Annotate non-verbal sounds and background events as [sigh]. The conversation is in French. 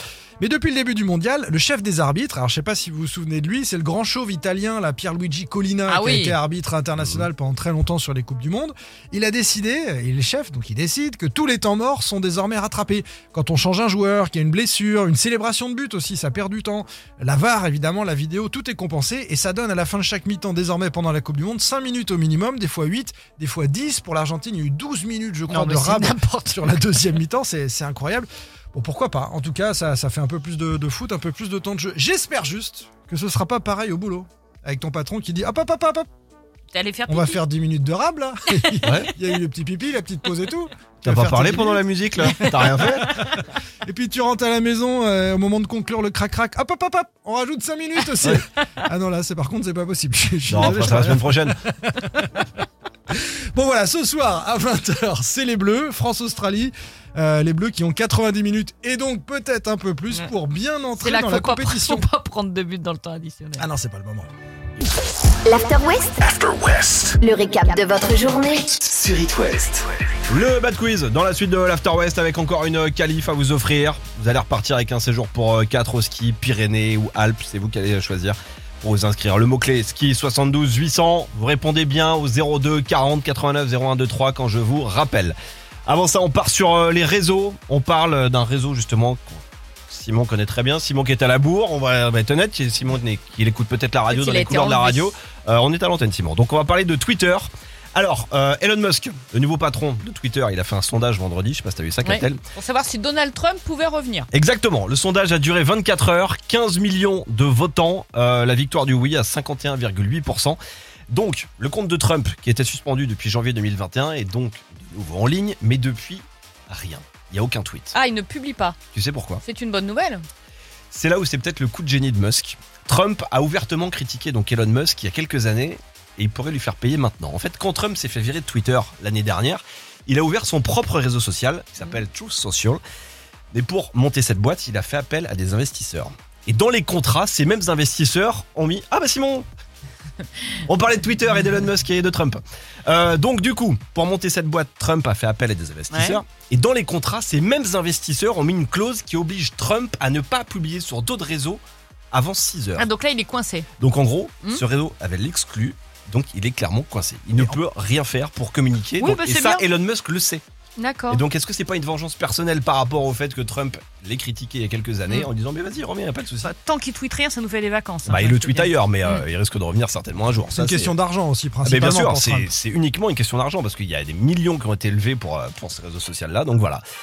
Mais depuis le début du mondial, le chef des arbitres, alors je sais pas si vous vous souvenez de lui, c'est le grand chauve italien, la Pierluigi Collina, Ah qui a oui. été arbitre Mhm. international pendant très longtemps sur les Coupes du Monde. Il a décidé, il est chef, donc il décide que tous les temps morts sont désormais rattrapés. Quand on change un joueur, qu'il y a une blessure, une célébration de but aussi, ça perd du temps. La VAR, évidemment, la vidéo, tout est compensé et ça donne à la fin de chaque mi-temps, désormais pendant la Coupe du Monde, 5 minutes au minimum, des fois 8, des fois 10. Pour l'Argentine, il y a eu 12 minutes, je crois, non, de mais c'est rab [laughs] n'importe sur la deuxième mi-temps, c'est c'est incroyable. Bon, pourquoi pas En tout cas, ça, ça fait un peu plus de, de foot, un peu plus de temps de jeu. J'espère juste que ce sera pas pareil au boulot. Avec ton patron qui dit ah, Hop, hop, hop, hop, hop, T'es allé faire [laughs] on va pipi. faire 10 minutes de rab là. Ouais. [laughs] Il y a eu le petit pipi, la petite pause et tout. T'as Tu vas pas faire parlé 10 pendant la musique là T'as rien fait Et puis tu rentres à la maison euh, au moment de conclure le crac-crac. Hop, hop, hop, hop, on rajoute 5 minutes aussi. ah non, là, c'est par contre, c'est pas possible. [laughs] Je suis Non, désolé, enfin, je c'est la peux rien semaine prochaine. Bon voilà, ce soir à 20h, c'est les Bleus, France-Australie. Euh, les Bleus qui ont 90 minutes et donc peut-être un peu plus Ouais. pour bien entrer C'est là dans qu'il la faut pas, compétition. [laughs] faut pas prendre de but dans le temps additionnel. Ah non, c'est pas le moment. L'After West. After West, Le récap de votre journée. sur It West. Le Bad Quiz dans la suite de l'After West avec encore une euh, qualif à vous offrir. Vous allez repartir avec un séjour pour 4 au ski, Pyrénées ou Alpes, c'est vous qui allez choisir pour vous inscrire. Le mot-clé ski 72 800, vous répondez bien au 02 40 89 01 23 quand je vous rappelle. Avant ça, on part sur euh, les réseaux. On parle euh, d'un réseau justement que Simon connaît très bien. Simon qui est à la bourre, on va, on va être honnête. Simon, il écoute peut-être la radio dans Peut-être qu'il a les été couleurs de la enlevé. radio. Euh, on est à l'antenne, Simon. Donc on va parler de Twitter Alors, euh, Elon Musk, le nouveau patron de Twitter, il a fait un sondage vendredi, je sais pas si t'as vu ça, Captel. Ouais. Pour savoir si Donald Trump pouvait revenir. Exactement, le sondage a duré 24 heures, 15 millions de votants, euh, la victoire du oui à 51,8%. Donc, le compte de Trump, qui était suspendu depuis janvier 2021, est donc de nouveau en ligne, mais depuis, rien. Il n'y a aucun tweet. Ah, il ne publie pas. Tu sais pourquoi C'est une bonne nouvelle. C'est là où c'est peut-être le coup de génie de Musk. Trump a ouvertement critiqué donc Elon Musk il y a quelques années et il pourrait lui faire payer maintenant. En fait, quand Trump s'est fait virer de Twitter l'année dernière, il a ouvert son propre réseau social qui s'appelle Truth Social. Mais pour monter cette boîte, il a fait appel à des investisseurs. Et dans les contrats, ces mêmes investisseurs ont mis Ah bah Simon on parlait de Twitter et d'Elon Musk et de Trump. Euh, donc du coup, pour monter cette boîte, Trump a fait appel à des investisseurs. Et dans les contrats, ces mêmes investisseurs ont mis une clause qui oblige Trump à ne pas publier sur d'autres réseaux avant 6 heures. Ah, donc là, il est coincé. Donc en gros, Hmm. ce réseau avait l'exclu. Donc il est clairement coincé. Il ne peut rien faire pour communiquer. Oui, donc- bah, et c'est ça, bien. Elon Musk le sait. D'accord. Et donc est-ce que c'est pas une vengeance personnelle par rapport au fait que Trump l'ait critiqué il y a quelques années Hmm. en disant mais vas-y reviens, y a pas de souci. Bah, tant qu'il tweet rien, ça nous fait des vacances. hein, Bah, il je le te tweet dis. ailleurs, mais Hmm. euh, il risque de revenir certainement un jour. C'est une Ça, question d'argent aussi, Ah, mais principalement. bien sûr, pour c'est Trump. c'est uniquement une question d'argent parce qu'il y a des millions qui ont été élevés pour, euh, pour ce réseau social-là, donc voilà.